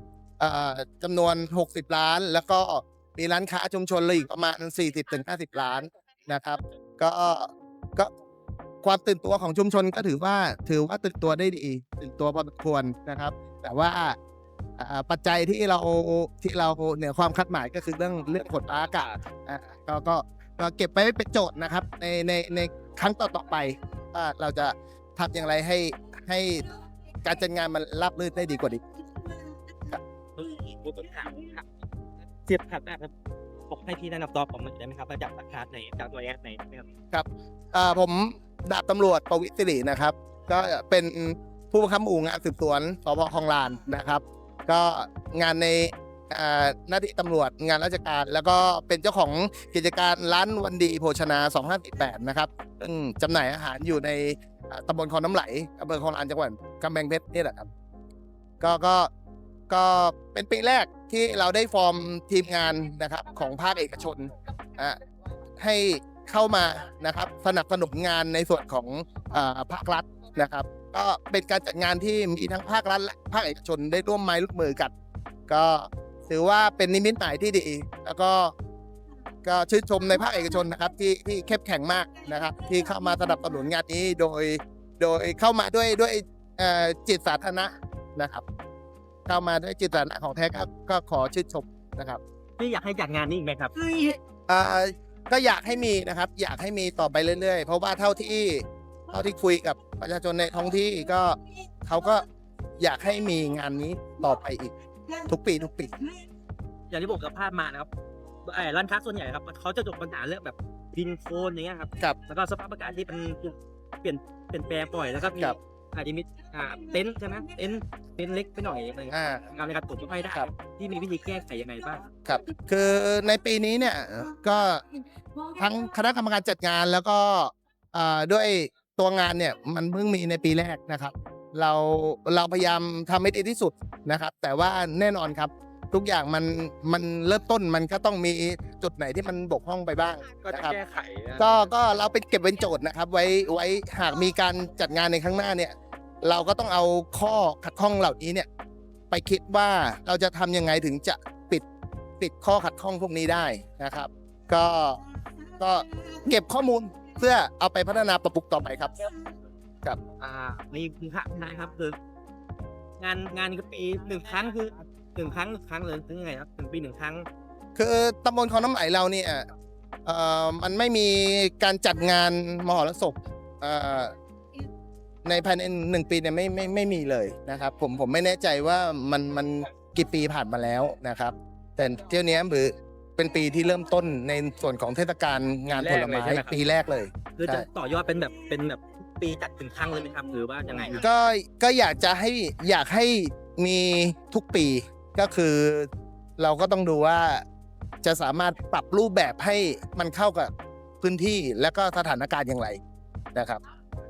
จำนวน 60 ล้าน แล้วก็มีร้านค้าชุมชนเลยอีกประมาณ 40-50 ล้านนะครับ ก็ก็ ความตื่นตัวของชุมชนก็ถือว่าถือว่าตื่นตัวได้ดี ตื่นตัวพอสมควรนะครับ แต่ว่าปัจจัยที่เราที่เราเหนือความคาดหมายก็คือเรื่องเรื่องฝนฟ้าอากาศอ่าก็ก็ก็เก็บไว้เป็นโจทย์นะครับ ในในในครั้งต่อๆไปว่าเราจะทำอย่างไรให้ให้การจัดงานมันราบรื่นได้ดีกว่านี้เทียบขัดนะครับ ผมให้พี่แนะนำตัวผมได้ไหมครับว่าจากสักคาในจากตัวแอดในนะครับครับอ่าผมดาบตำรวจประวิตรสิรินะครับ ก็เป็นผู้บังคับหมู่งานสืบสวนสพคลองลานนะครับ ก็งานในอ่าหน้าที่ตำรวจงานราชการ แล้วก็เป็นเจ้าของกิจการร้านวันดีโภชนา 2548 นะครับซึ่งจำหน่ายอาหารอยู่ในอ่าตำบลคลองน้ำไหลอำเภอคลองลานจังหวัดกำแพงเพชรนี่แหละครับ ก็ก็ก็เป็นปีแรก ที่เราได้ฟอร์มทีมงานนะครับของภาคเอกชนอ่าให้เข้ามานะครับสนับสนุนงานในส่วนของอภาครัฐนะครับ ก็เป็นการจัดงานที่มีทั้งภาครัฐและภาคเอกชนได้ร่วมไม้ร่วมมือกัน ก็ถือว่าเป็นนิมิตหมายที่ดี แล้วก็ก็ชื่นชมในภาคเอกชนนะครับที่ที่เข้มแข็งมากนะครับ ที่เข้ามาสนับสนุนงานนี้โดยโดยเข้ามาด้วยด้วยจิตสาธารณะนะครับ เข้ามาด้วยจิตสาธารณะของแท้ก็ก็ขอชื่นชมนะครับพี่อยากให้จัดงานนี้อีกไหมครับ อ่าก็อยากให้มีนะครับ อยากให้มีต่อไปเรื่อยๆ เพราะว่าเท่าที่เท่าที่คุยกับประชาชนในท้องที่ก็เขาก็อยากให้มีงานนี้ต่อไปอีก ทุกปีทุกปี อย่างที่ผมสัมภาษณ์มานะครับไอ้ร้านค้าส่วนใหญ่ครับเขาจะจบปัญหาเรื่องแบบดินโคลนอย่างเงี้ยครับ ครับแล้วก็สภาพอากาศที่มันเปลี่ยนเปลี่ยนแปลงบ่อยแล้วก็มีครับ อาจจะมีอ่าเต็นท์ใช่ไหมเต็นท์เต็นท์เล็กไปหน่อยอะไรเงี้ยอ่า งานในการตรวจไม่ได้ครับ ที่มีวิธีแก้ไขยังไงบ้าง ครับคือในปีนี้เนี่ยก็ทั้งคณะกรรมการจัดงานแล้วก็อ่าด้วยตัวงานเนี่ยมันเพิ่งมีในปีแรกนะครับ เราเราพยายามทำให้ดีที่สุดนะครับ แต่ว่าแน่นอนครับ ทุกอย่างมันมันเริ่มต้นมันก็ต้องมีจุดไหนที่มันบกพร่องไปบ้างก็จะนะครับ แก้ไขนะก็ก็เราเป็นเก็บเป็นโจทย์นะครับ ไว้ไว้หากมีการจัดงานในข้างหน้าเนี่ย เราก็ต้องเอาข้อขัดข้องเหล่านี้เนี่ย ไปคิดว่าเราจะทำยังไงถึงจะปิดปิดข้อขัดข้องพวกนี้ได้นะครับ ก็ก็เก็บข้อมูลเพื่อเอาไปพัฒนาปรับปรุงต่อไปครับครับอ่ามีคุณค่านะครับคืองานงานก็ปีหนึ่งครั้งคือ หนึ่งครั้งครั้งเลยถึงยังไงครับหนึ่งปีหนึ่งครั้ง คือตำบลคลองน้ำไหลเราเนี่ยเอ่อมันไม่มีการจัดงานมหรสพเอ่อในภายในหนึ่งปีเนี่ยไม่ไม่ไม่มีเลยนะครับ ผมผมไม่แน่ใจว่ามันมันกี่ปีผ่านมาแล้วนะครับ แต่เที่ยวนี้หรือเป็นปีที่เริ่มต้นในส่วนของเทศกาลงานผลไม้ปีแรกเลย คือจะใช่ต่อยอดเป็นแบบเป็นแบบปีจัดหนึ่งครั้งเลยไหมครับหรือว่ายังไงครับก็ก็อยากจะให้อยากให้มีทุกปี ก็คือเราก็ต้องดูว่าจะสามารถปรับรูปแบบให้มันเข้ากับพื้นที่และก็สถานการณ์อย่างไรนะครับ